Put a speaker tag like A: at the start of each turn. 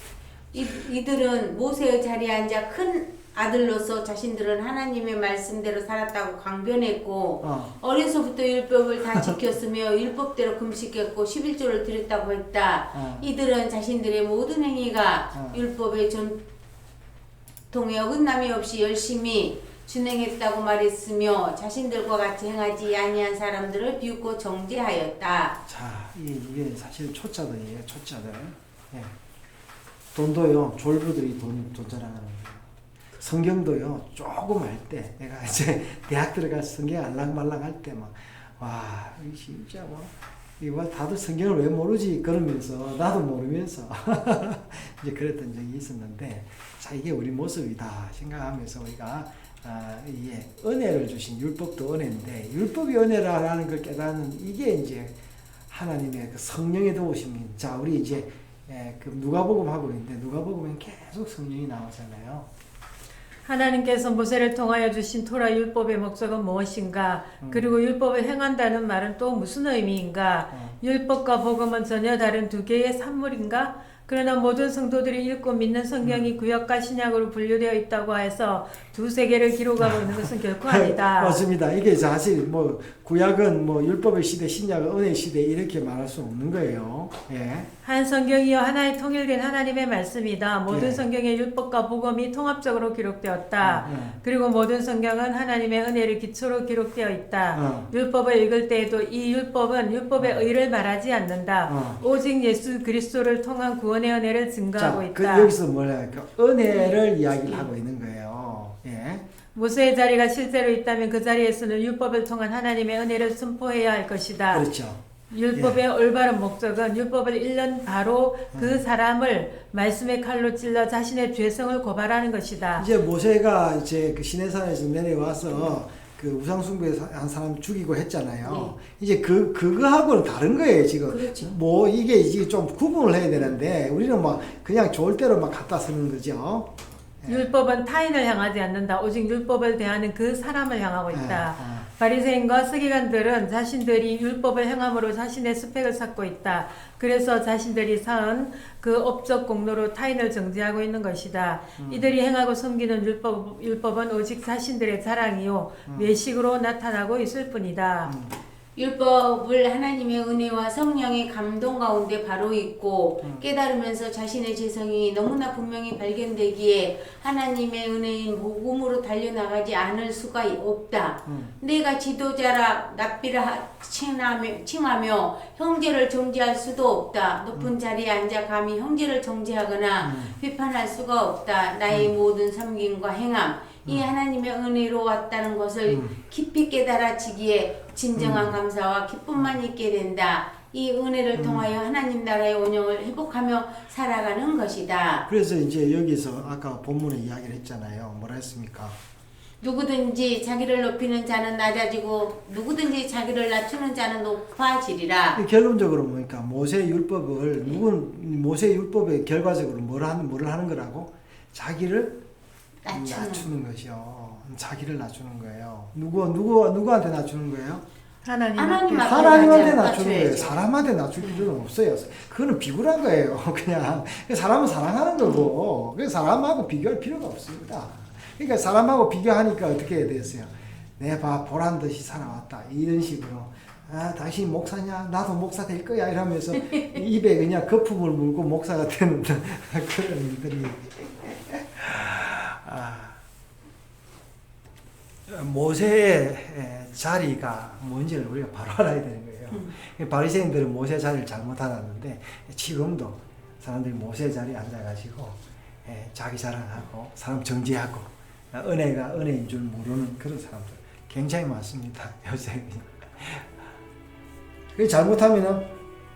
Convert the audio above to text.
A: 이, 이들은 모세의 자리에 앉아 큰 아들로서 자신들은 하나님의 말씀대로 살았다고 강변했고
B: 어.
A: 어려서부터 율법을 다 지켰으며 율법대로 금식했고 11조를 드렸다고 했다.
B: 어.
A: 이들은 자신들의 모든 행위가
B: 어.
A: 율법의 전통에 어긋남이 없이 열심히 준행했다고 말했으며 자신들과 같이 행하지 아니한 사람들을 비웃고 정죄하였다.
B: 자, 이게, 이게 사실 초짜들이에요. 초짜들. 예. 돈도요. 졸부들이 돈, 돈 자랑하는 거예요. 성경도요. 조금 할 때, 내가 이제 대학 들어가서 성경 알랑말랑 할 때 막, 와, 이 진짜 뭐, 이거 다들 성경을 왜 모르지? 그러면서, 나도 모르면서, 이제 그랬던 적이 있었는데, 자, 이게 우리 모습이다 생각하면서 우리가, 아, 이게 은혜를 주신 율법도 은혜인데, 율법이 은혜라는 걸 깨닫는 이게 이제 하나님의 그 성령의 도우심이 자 우리 이제 예, 그 누가복음 하고 있는데 누가복음엔 계속 성령이 나오잖아요.
C: 하나님께서 모세를 통하여 주신 토라 율법의 목적은 무엇인가?
B: 음.
C: 그리고 율법을 행한다는 말은 또 무슨 의미인가?
B: 어.
C: 율법과 복음은 전혀 다른 두 개의 산물인가? 그러나 모든 성도들이 읽고 믿는 성경이
B: 음.
C: 구약과 신약으로 분류되어 있다고 해서 두세 개를 기록하고 있는 것은 결코 아니다.
B: 맞습니다. 이게 사실 뭐 구약은 뭐 율법의 시대, 신약은 은혜 시대 이렇게 말할 수 없는 거예요. 예.
C: 한 성경이여 하나의 통일된 하나님의 말씀이다. 모든
B: 예.
C: 성경의 율법과 복음이 통합적으로 기록되었다.
B: 어,
C: 그리고 모든 성경은 하나님의 은혜를 기초로 기록되어 있다.
B: 어.
C: 율법을 읽을 때에도 이 율법은 율법의 의를 말하지 않는다.
B: 어.
C: 오직 예수 그리스도를 통한 구원 의 은혜를 증거하고
B: 자,
C: 있다.
B: 그 여기서 뭐냐? 그 은혜를 이야기를 하고 있는 거예요. 예.
C: 모세의 자리가 실제로 있다면 그 자리에서는 율법을 통한 하나님의 은혜를 선포해야 할 것이다.
B: 그렇죠.
C: 율법의 올바른 목적은 율법을 읽는 바로 그 사람을 말씀의 칼로 찔러 자신의 죄성을 고발하는 것이다.
B: 이제 모세가 이제 그 시내산에서 내려와서 그 우상숭배 한 사람 죽이고 했잖아요. 이제 그 그거하고는 다른 거예요 지금.
A: 그렇죠.
B: 뭐 이게 이제 좀 구분을 해야 되는데 우리는 막 그냥 좋을 대로 막 갖다 쓰는 거죠. 예.
C: 율법은 타인을 향하지 않는다. 오직 율법을 대하는 그 사람을 향하고 있다.
B: 예, 예.
C: 바리새인과 서기관들은 자신들이 율법을 행함으로 자신의 스펙을 쌓고 있다. 그래서 자신들이 쌓은 그 업적 공로로 타인을 정죄하고 있는 것이다.
B: 음.
C: 이들이 행하고 섬기는 율법, 율법은 오직 자신들의 자랑이요 외식으로 나타나고 있을 뿐이다.
B: 음.
A: 율법을 하나님의 은혜와 성령의 감동 가운데 바로 있고 깨달으면서 자신의 재성이 너무나 분명히 발견되기에 하나님의 은혜인 복음으로 달려나가지 않을 수가 없다.
B: 음.
A: 내가 지도자라 납비라 칭하며, 칭하며 형제를 정죄할 수도 없다. 높은 자리에 앉아 감히 형제를 정죄하거나 비판할 수가 없다. 나의 모든 섬김과 행함 이 하나님의 은혜로 왔다는 것을 깊이 깨달아지기에 진정한 감사와 기쁨만 있게 된다. 이 은혜를 통하여 하나님 나라의 운영을 회복하며 살아가는 것이다.
B: 그래서 이제 여기서 아까 본문에 이야기를 했잖아요. 뭐라 했습니까?
A: 누구든지 자기를 높이는 자는 낮아지고 누구든지 자기를 낮추는 자는 높아지리라.
B: 이 결론적으로 뭐니까 모세 율법을 누군 모세 율법의 결과적으로 뭘 하는 뭐를 하는 거라고 자기를
A: 낮추는.
B: 낮추는 것이요. 자기를 낮추는 거예요. 누구 누구 누구한테 낮추는 거예요?
C: 하나님
A: 하나님
C: 앞에
A: 앞에
B: 하나님한테 낮추는 거예요. 사람한테 낮출 필요는 없어요. 그거는 비굴한 거예요. 그냥 사람은 사랑하는 거고 그 사람하고 비교할 필요가 없습니다. 그러니까 사람하고 비교하니까 어떻게 해야 되겠어요? 내봐 보란 듯이 살아왔다 이런 식으로 아 당신 목사냐 나도 목사 될 거야 이러면서 입에 그냥 거품을 물고 목사가 되는 그런 일들이 아, 모세의 자리가 뭔지를 우리가 바로 알아야 되는 거예요. 바리새인들은 모세 자리를 잘못 알았는데 지금도 사람들이 모세 자리에 앉아가지고 예, 자기 자랑하고 사람 정죄하고 어, 은혜가 은혜인 줄 모르는 그런 사람들 굉장히 많습니다. 요새. 그 잘못하면은